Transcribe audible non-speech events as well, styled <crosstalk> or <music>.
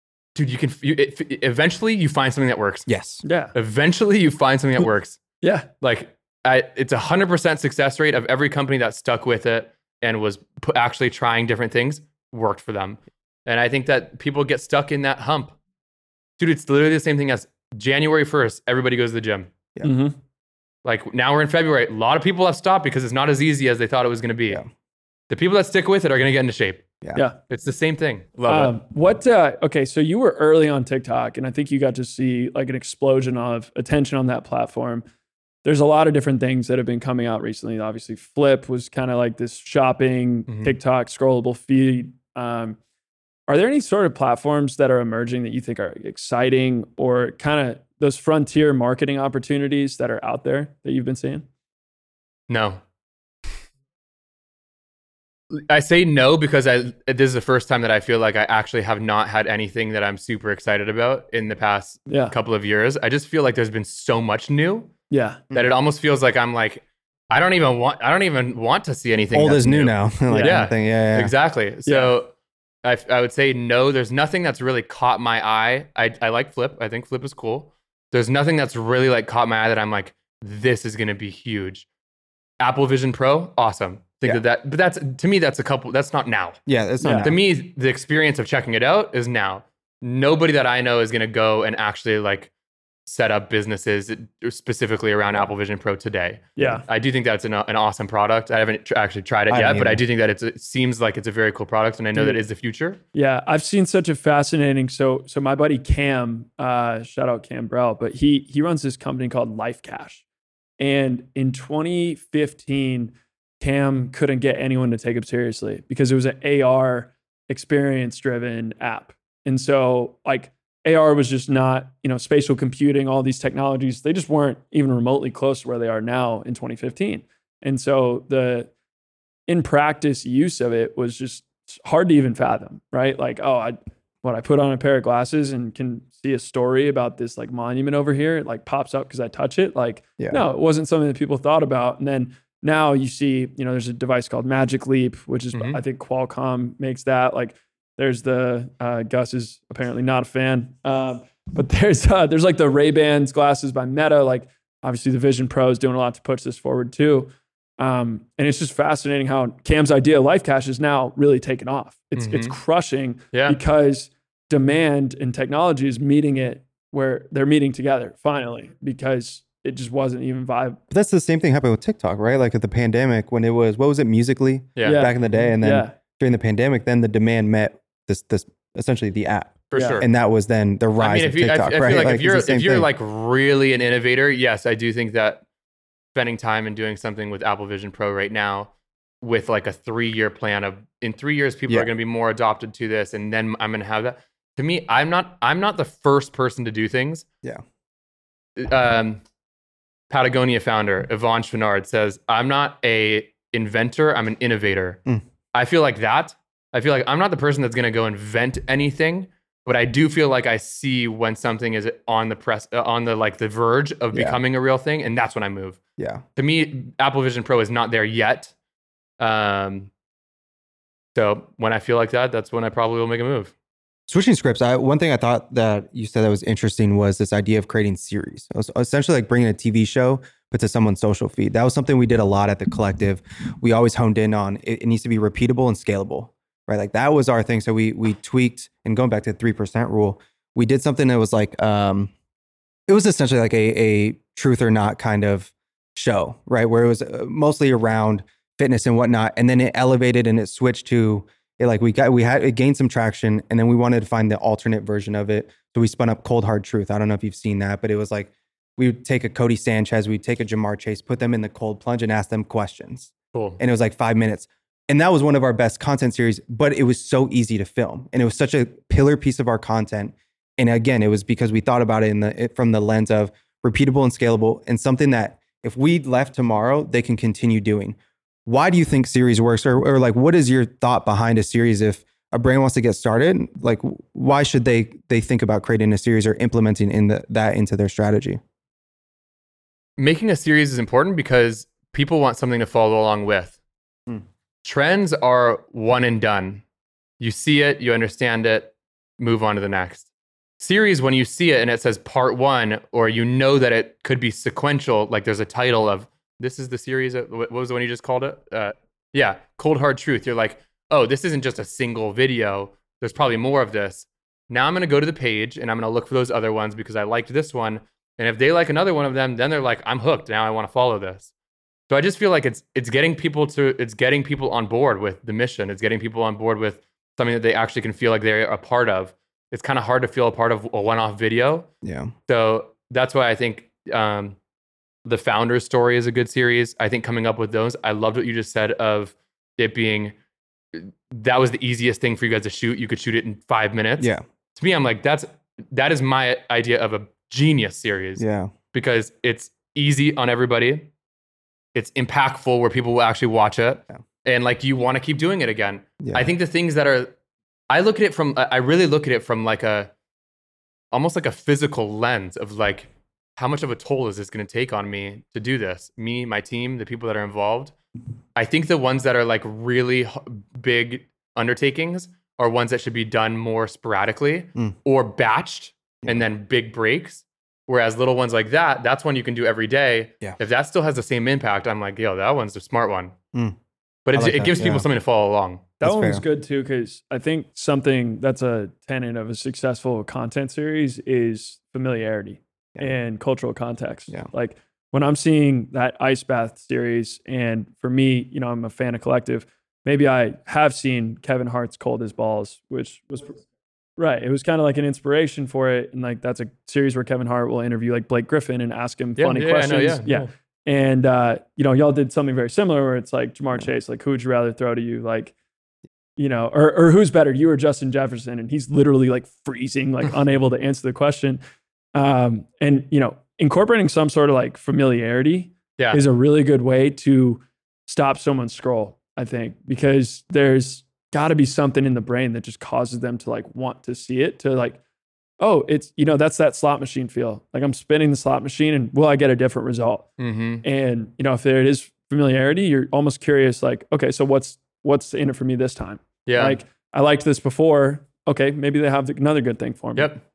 Dude, you can you, it, eventually you find something that works. Yes. yeah Eventually you find something that works. yeah Like I, it's a hundred percent success rate of every company that stuck with it and was pu- actually trying different things worked for them. And I think that people get stuck in that hump. Dude, it's literally the same thing as January 1st, everybody goes to the gym. Yeah. Mhm. Like now we're in February. A lot of people have stopped because it's not as easy as they thought it was going to be. Yeah. The people that stick with it are going to get into shape. Yeah. yeah It's the same thing. Love Um, what? Uh, okay, so you were early on TikTok, and I think you got to see like an explosion of attention on that platform. there's a lot of different things that have been coming out recently. Obviously, Flip was kind of like this shopping Mhm. TikTok scrollable feed. Um, are there any sort of platforms that are emerging that you think are exciting or kind of those frontier marketing opportunities that are out there that you've been seeing? No. I say no because I this is the first time that I feel like I actually have not had anything that I'm super excited about in the past Yeah. couple of years. I just feel like there's been so much new Yeah. that it almost feels like I'm like I don't even want I don't even want to see anything Old that's is new, now. <laughs> like Yeah. yeah. Thing. yeah, yeah. Exactly. So I, I would say no. There's nothing that's really caught my eye. I, I like Flip. I think Flip is cool. There's nothing that's really like caught my eye that I'm like, this is going to be huge. Apple Vision Pro, awesome. Think Yeah. that that, but that's to me that's a couple. That's not now. Yeah, it's not Yeah. To me, the experience of checking it out is now. Nobody that I know is going to go and actually like set up businesses specifically around Apple Vision Pro today. Yeah. I do think that's an, an awesome product. I haven't tr- actually tried it I yet, haven't but I do think that it's, it seems like it's a very cool product, and I know that Dude. is the future. Yeah, I've seen such a fascinating. So, so my buddy Cam, uh, shout out Cam Brell, but he he runs this company called Life Cash, and in 2015, Cam couldn't get anyone to take him seriously because it was an AR experience driven app, and so like AR was just not you know spatial computing, all these technologies, they just weren't even remotely close to where they are now in 2015, and so the in practice use of it was just hard to even fathom, right? Like, oh, I what I put on a pair of glasses and can see a story about this like monument over here. It like pops up because I touch it. Like, Yeah. no, it wasn't something that people thought about. And then now you see, you know, there's a device called Magic Leap, which is Mhm. I think Qualcomm makes that. Like, there's the uh, Gus is apparently not a fan, um, but <laughs> there's uh, there's like the Ray Bans glasses by Meta. Like, obviously the Vision Pro is doing a lot to push this forward too. Um, and it's just fascinating how Cam's idea of Life Cash is now really taken off. It's it's Mhm. crushing Yeah. because demand and technology is meeting it where they're meeting together finally because it just wasn't even viable. But that's the same thing happened with TikTok, right? Like at the pandemic when it was what was it Musical.ly Yeah, Yeah. back in the day, and then yeah, during the pandemic, then the demand met this this essentially the app, for Yeah. sure. and that was then the I rise mean, of if you, I, TikTok, I feel right? like, Like, if you're it's if you're thing. like really an innovator, yes, I do think that spending time and doing something with Apple Vision Pro right now, with like a three year plan of in three years people Yeah. are going to be more adopted to this, and then I'm going to have that. To me, I'm not I'm not the first person to do things. Yeah. Um, Patagonia founder Yvon Chouinard says, "I'm not a inventor. I'm an innovator." Mm. I feel like that. I feel like I'm not the person that's going to go invent anything, but I do feel like I see when something is on the press, uh, on the like the verge of Yeah. becoming a real thing, and that's when I move. yeah, To me, Apple Vision Pro is not there yet. Um, so when I feel like that, that's when I probably will make a move. Switching scripts. I, one thing I thought that you said that was interesting was this idea of creating series. It was essentially like bringing a TV show, but to someone's social feed. That was something we did a lot at the collective. We always honed in on it, it needs to be repeatable and scalable, right? Like that was our thing. So we we tweaked and going back to the three percent rule, we did something that was like um, it was essentially like a a truth or not kind of show, right? Where it was uh, mostly around fitness and whatnot, and then it elevated and it switched to it like we got we had it gained some traction and then we wanted to find the alternate version of it. So we spun up cold hard truth. I don't know if you've seen that but it was like we would take a Codie Sanchez we'd take a Ja'Marr Chase put them in the cold plunge and ask them questions. Cool. and it was like five minutes. And that was one of our best content series but it was so easy to film. And it was such a pillar piece of our content. And again it was because we thought about it in the it, from the lens of repeatable and scalable and something that if we left tomorrow they can continue doing why do you think series works or, or like what is your thought behind a series if a brand wants to get started like why should they they think about creating a series or implementing in the, that into their strategy making a series is important because people want something to follow along with. Hmm. Trends are one and done. You see it, you understand it, move on to the next. Series, when you see it and it says part one, or you know that it could be sequential, like there's a title of this is the series. Of, what was the one you just called it? Uh, yeah, Cold Hard Truth. You're like, oh, this isn't just a single video. There's probably more of this. Now I'm going to go to the page and I'm going to look for those other ones because I liked this one. And if they like another one of them, then they're like, I'm hooked. Now I want to follow this. So I just feel like it's it's getting people to it's getting people on board with the mission. It's getting people on board with something that they actually can feel like they're a part of. It's kind of hard to feel a part of a one-off video. yeah So that's why I think um, The Founder's Story is a good series. I think coming up with those, I loved what you just said of it being that was the easiest thing for you guys to shoot. You could shoot it in five minutes. Yeah. To me, I'm like, that's that is my idea of a genius series Yeah. because it's easy on everybody. It's impactful where people will actually watch it. Yeah. And like you want to keep doing it again. Yeah. I think the things that are I look at it from I really look at it from like a almost like a physical lens of like how much of a toll is this going to take on me to do this? Me, my team, the people that are involved. I think the ones that are like really h- big undertakings are ones that should be done more sporadically Mm. or batched and then big breaks. Whereas little ones like that, that's one you can do every day. Yeah. If that still has the same impact, I'm like, yo, that one's the smart one. Mm. But I it, like it that, gives people something to follow along. That That's one was fair. good too because I think something that's a tenet of a successful content series is familiarity Yeah. and cultural context. Yeah. Like when I'm seeing that ice bath series, and for me, you know, I'm a fan of collective. Maybe I have seen Kevin Hart's Cold as Balls, which was right. It was kind of like an inspiration for it, and like that's a series where Kevin Hart will interview like Blake Griffin and ask him Yeah, funny yeah, I know, questions. yeah, yeah. And uh, you know, y'all did something very similar where it's like Ja'Marr Chase, like who would you rather throw to you, like, you know, or or who's better, you or Justin Jefferson? And he's literally like freezing, like <laughs> unable to answer the question. Um, and you know, incorporating some sort of like familiarity Yeah. is a really good way to stop someone's scroll. I think because there's got to be something in the brain that just causes them to like want to see it to like oh it's you know that's that slot machine feel like i'm spinning the slot machine and will i get a different result Mm-hmm. and you know if there is familiarity you're almost curious like okay so what's what's in it for me this time Yeah. like i liked this before okay maybe they have another good thing for me yep.